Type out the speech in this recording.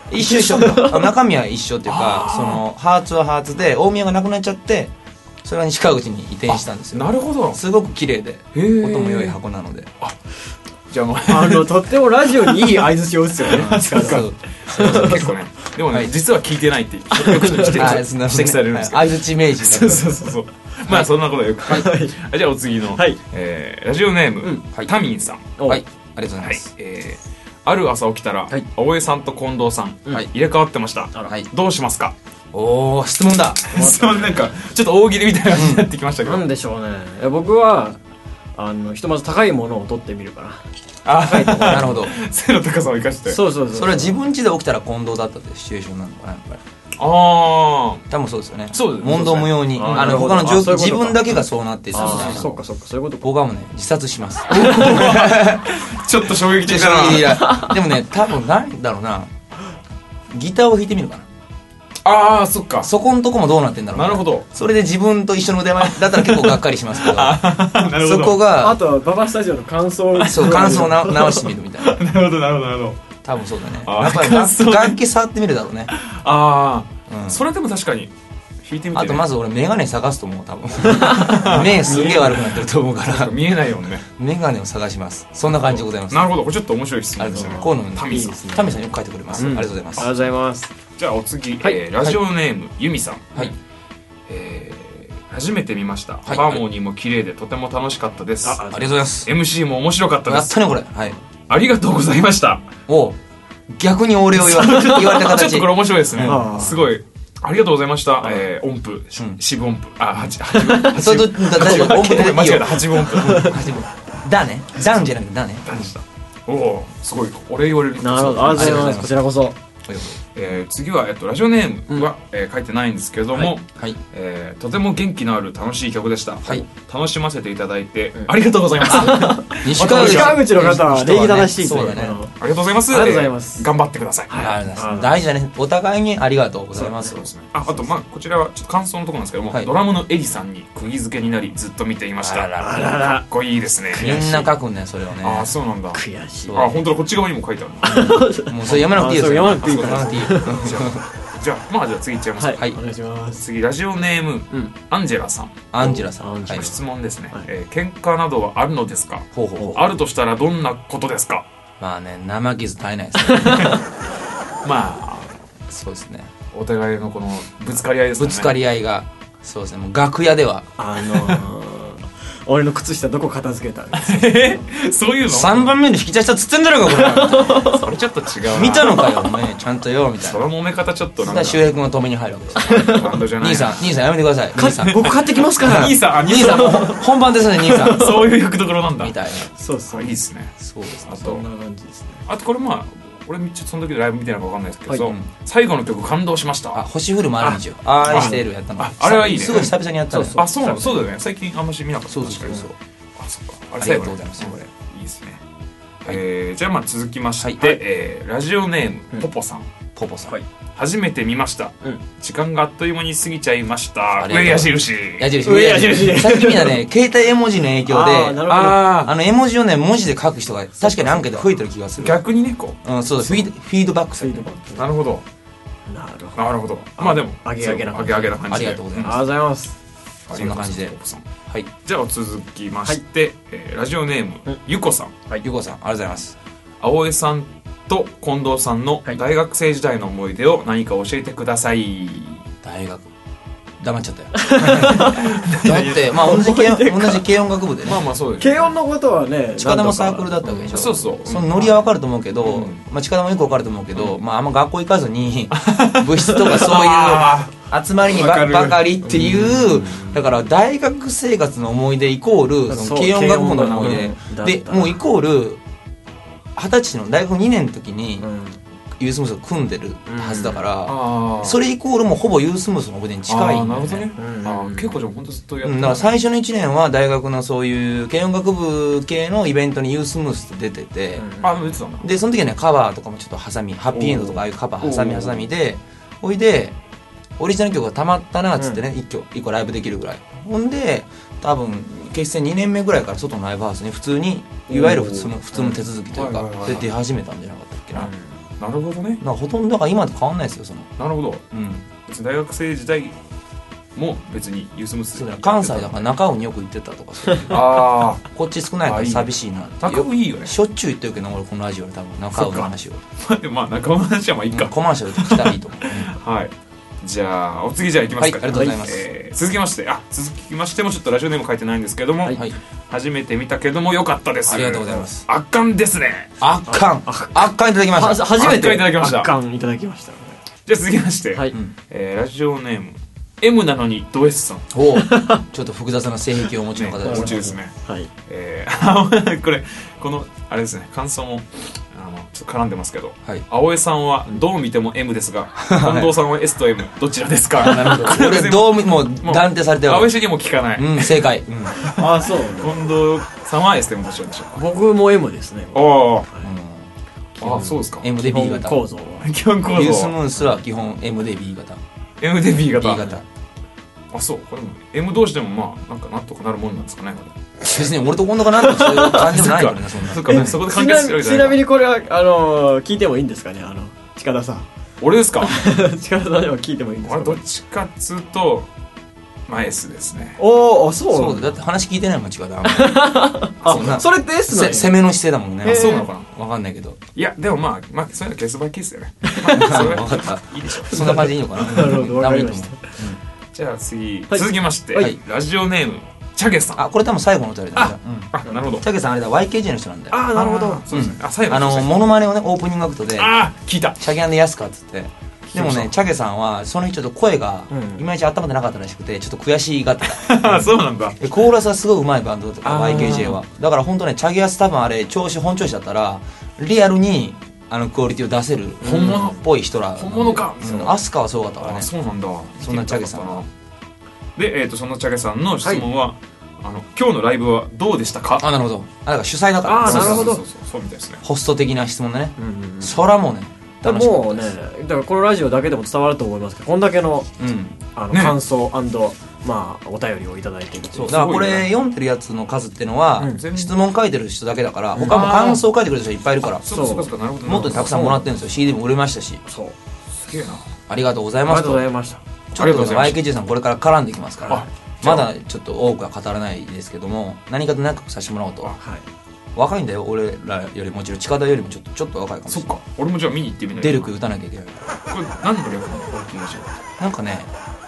一緒一緒中身は一緒っていうかそのハーツはハーツで大宮がなくなっちゃってそれが西川口に移転したんですよなるほどすごく綺麗でへー音も良い箱なのでじゃあもうあの、とってもラジオにいい合図しを打つよね。 そう結構ねでもね、はい実は聞いてないってよく指摘あさー指そんな摘されるんですけど、はい相槌名人そうそうそうそう まあそんなことはよく、はい、じゃあお次の、はいえーラジオネーム、はいタミンさんおはいありがとうございはまいすえーある朝起きたら、はい青江さんと近藤さん、はい入れ替わってました、はいどうしますかおお質問だそうなんかちょっと大喜利みたいな感じになってきましたけど、なんでしょうね。いや僕は、あの、ひとまず高いものを取ってみるかあーなるほど背の高さを生かしてら。そうそうそう。それは自分家で起きたら近藤だったっていうシチュエーションなのかなやっぱりああ多分そうですよねそうです問答無用にそうですねあのあー他のなるほど状況あそういう自ことか分だけがそうなってたみたあいあ、なそうかそうか、そういうことか。僕はもうね自殺しますちょっと衝撃的いだなやいやでもね多分なんだろうなギターを弾いてみるかなああそっか そこんとこもどうなってんだろうなるほどそれで自分と一緒の腕前だったら結構がっかりしま すけどなるほそどこあがとは、ババスタジオの感想をそう感想をな直してみるみたいななるほどなるほどなるほど多分そうだねあーやっぱり感想楽楽器触ってみるだろうねああ、うんそれでも確かに弾いてみて、ね、あとまずず俺眼鏡探すと思う 多分目すげえ悪くなってると思うから見えないよね 眼鏡を探しますそんな感じでございますなるほどこれちょっと面白い質あ問りでがしたとうございねますこういうのもねタミさんタミさんよく書いてくれますありがとうございまありがとうすございます。じゃあお次、はいえーラジオネーム、ゆみさん、はいえー初めて見ました、はいハーモニーも綺麗でとても楽しかったです、ありあがとうございます。 MC も面白かったやでっすたね、これ。はい。ありがとうございましたおう逆に俺を言わ言わちれたょ形。っとこれ面白いですねあーすごいありがとうございました、えー、音符、しうん四分音符あ八八分 それと、だ大丈夫。音符ごめん間違えたい八分音符いよ始めだね。ダンじゃなくて、だね。でしたおおすごい俺言われるなるほど。ありがとうございます。あこりちらこそ。えー次は、えっと、ラジオネームは、えー書いてないんですけども、はい。えーとても元気のある楽しい曲でした、はい楽しませていただいて、ありがとうございますあ西川口近口の方は礼儀正しいとそいううだかね。あのりがとうございますありがとうございますえー頑張ってください、ありがとうございます大事だね。お互いにありがとうございますそう。ですねああとまあこちらはちょっと感想のところなんですけども、はいドラムのエリさんに釘付けになりずっと見ていましたあららあららかっこいいですねみんな書くね、それをね。ああそうなんだ悔しい。そうあ本当だこっち側にも書いてあるもうそれやめなくていいよ。あそうやめなくていいそかれらやめなくていいよ。じゃあじゃあまあじゃあ次いっちゃいますか、は。はいいお願いします。次ラジオネーム、うんアンジェラさんアンジェラさん。アンジェはいラ質問ですね、はいえー喧嘩などはあるのですかほうほうほう。あるとしたらどんなことですかまあね、生傷絶えないですね。まあそうですね。お互いのこのぶつかり合いですねぶつかり合いが、そうですね。もう楽屋では、あのー、俺の靴下どこ片付け たんですかそういうの3番目の引き出したっつってんだろうが、こそれちょっと違う なれ。見たのかよ、お前。ちゃんとよ、みたいそな。の揉め方ちょっとそなしんからた、周平君が止めに入るわけですよ。バンドじゃない兄さん、兄さんやめてください。兄さん。僕買ってきますから兄さんあ兄兄ささんん、本番ですね、兄 さん。そういう役どころなんだみたいそうそそうういい。ですねな。そうですねあそとんな感じですね。あとこれまあ俺ちょっとその時ライブ見てないか分かんないですけど、はいそう最後の曲感動しましたあ、あ星降るもあるんですよ。愛してるやったのあ。あれはいいねすごい久々にやったのよ。そうなのそうだよね最近あんまし見なかったそうそうそう確かにあそっかあれあり最後がとうのございますこれいいですね、はいえーじゃあまあ続きまして、はいえーラジオネームポポさん、ポポさん。はい初めて見ました、うん時間があっという間に過ぎちゃいましたありがとう上矢印矢印。上矢印さっき見 たね、携帯絵文字の影響で、あーなるほどあーあの絵文字をね、文字で書く人が確かにアンケート増えてる気がする。逆にねこうん、そうだフィード、フィードバックさスイーれてトるバうなッるほどグ。なるほど。あなるほどまあでもあげあげなあ感げじあげな感じでありがとうございりまがとうございます。うんそんな感じでありがとうございますポポさんはい。じゃあ続きまして、えーラジオネーム、うんゆこさんゆこさん、ありがとうございます。青江さんと近藤さんのはい大学生時代の思い出を何か教えてください、大学。黙っちゃったよ。だって、まあ、同じ軽音、同じ軽音楽部でね。まあまあそうです軽音のことはね、近田もサークルだったわけでしょ、そうそううんそのノリは分かると思うけど、うんまあ、近田もよく分かると思うけど、まあ、あんま学校行かずに部室とかそういう集まりにわかばるばかりっていう、だから大学生活の思い出イコールそそうの軽音楽部の思い軽音出楽部でもうイコール二十歳の大学2年の時にうん。ユースムースを組んでるはずだから、ああそれイコールもうほぼユースムースの思い出に近いんだあよーねなるほどね、うんあー結構じゃあ本当ずっとやっうてん、だから最初の1年は大学のそういう軽音楽部系のイベントにユースムースって出てて、あー言ってたんだでその時はねカバーとかもちょっと挟みハッピーエンドとかああいうカバー挟み挟みでほいでオリジナル曲がたまったなっつってね、一挙一個ライブできるぐらいほんで多分結成2年目ぐらいから外のライブハウスに普通にいわゆる普通の普通の手続きというはかいはいはいはいで出始めたんじゃなかったっけな、なんなるほどねかほとんどだから今と変わんないですよそのなるほどうん別に大学生時代も別にユースムースそうだから関西だから中尾によく行ってたとかそういうああこっち少ないから寂しいなって仲もいいよねしょっちゅう言ってるけど俺このラジオで多分中尾の話をまあ でもまあ仲間の話はまあいいか、うんコマーシャルで聞きたらいいと思うはいじゃあお次じゃあいきますか、はいありがとうございますえー続きましてあ続きましてもちょっとラジオネーム書いてないんですけども、はい初めて見たけども良かったですありがとうございます圧巻ですねあっかんあっかんいただきまはした初め圧て巻いただきました圧巻いただきました。じゃあ続きまして、はい。えーラジオネーム M なのにド S さんおうちょっと複雑な性癖をお持ちの方ねでおす持ちですねはい。えー これこのあれですね感想もあのちょっと絡んでますけど、はい青江さんはどう見ても M です が近藤さんは S と M どちらですかなるほど これ俺全部どうみもう断定されてる青江氏にも聞かない、うん正解うんああ、そう。近藤さんは S と M どちらでしょうか僕も M ですね。おおあそうですか M で基 B 本型構造は。基本構ユース造ムはースは基本 M で B 型 M で B 型 B 型あそうこれも M 同士でもまあなんかなんとかなるもんなんですかねこれ別に俺とこんなかなってそういう感じじゃないからねそんなそっかねそこでち完結なするわけじちゃないなかみにこれは、あのー、聞いてもいいんですかねあの、近田さん。 俺ですか近田さんでも聞いてもいいんです俺かどっちかっつうとまあ S ですねおーあそうそうだだって話聞いてないもん違うだそんあなそれって S なせの攻めの姿勢だもんね、へーそうなのかないわかんないけどいやでもまあまあそういうのケースバイケースだよ ね、まあそれわかっはたいいでしょう そんな感じでいいのかななるほどわかりました多分いいと思うじゃあ次、はい続きまして、はいラジオネームチャゲさんああこれ多分最後のお便りだあうんなるほどチャケさんあれだ YKJ の人なんだよあーなるほどそうですね、あ最後あのモノマネをねオープニングアクトであー聞いたチャゲアンで安かっつってでもそうそねうチャゲさんはその日ちょっと声がうんいまいち温まってなかったらしくてちょっと悔 しがってた あーそうなんだでコーラスはすごいうまいバンドだとかあー YKJ はだから本当ねチャゲアス多分あれ調子本調子だったらリアルにあのクオリティを出せる本物っぽい人ら本物かうんアスカはすごかったからあねそうなんだそんなチャゲさんはで、えー、とそんなチャゲさんの質問は、あの今日のライブはどうでしたかあなるほどあだから主催だからあーそうなるほどそうそうそうそうみたいですねホスト的な質問だねうんうんうんそらもうねで楽しかもっうたねですだからこのラジオだけでも伝わると思いますけどこんだけのうんあのね感想まあお便りをいただいてるそうだからこすごいれね読んでるやつの数ってのはうん全部質問書いてる人だけだから他も感想書いてくれる人いっぱいいるからそうかそうかそうかなるほどもっとたくさんもらってるんですよ CD も売れましたしそうすげえなありがとうございありまがすとうごとざいましたちょっとねありがとうござい YKJ さんこれから絡んでいきますからあまだちょっと多くは語らないですけども何かと仲良くさせてもらおうとはい若いんだよ俺らよりもちろん近田よりもちょっとちょっと若いかもそしっれないか俺もじゃあ見に行ってみないと出る杭打たなきゃいけないこれ何の略なのこのラジオ なんかね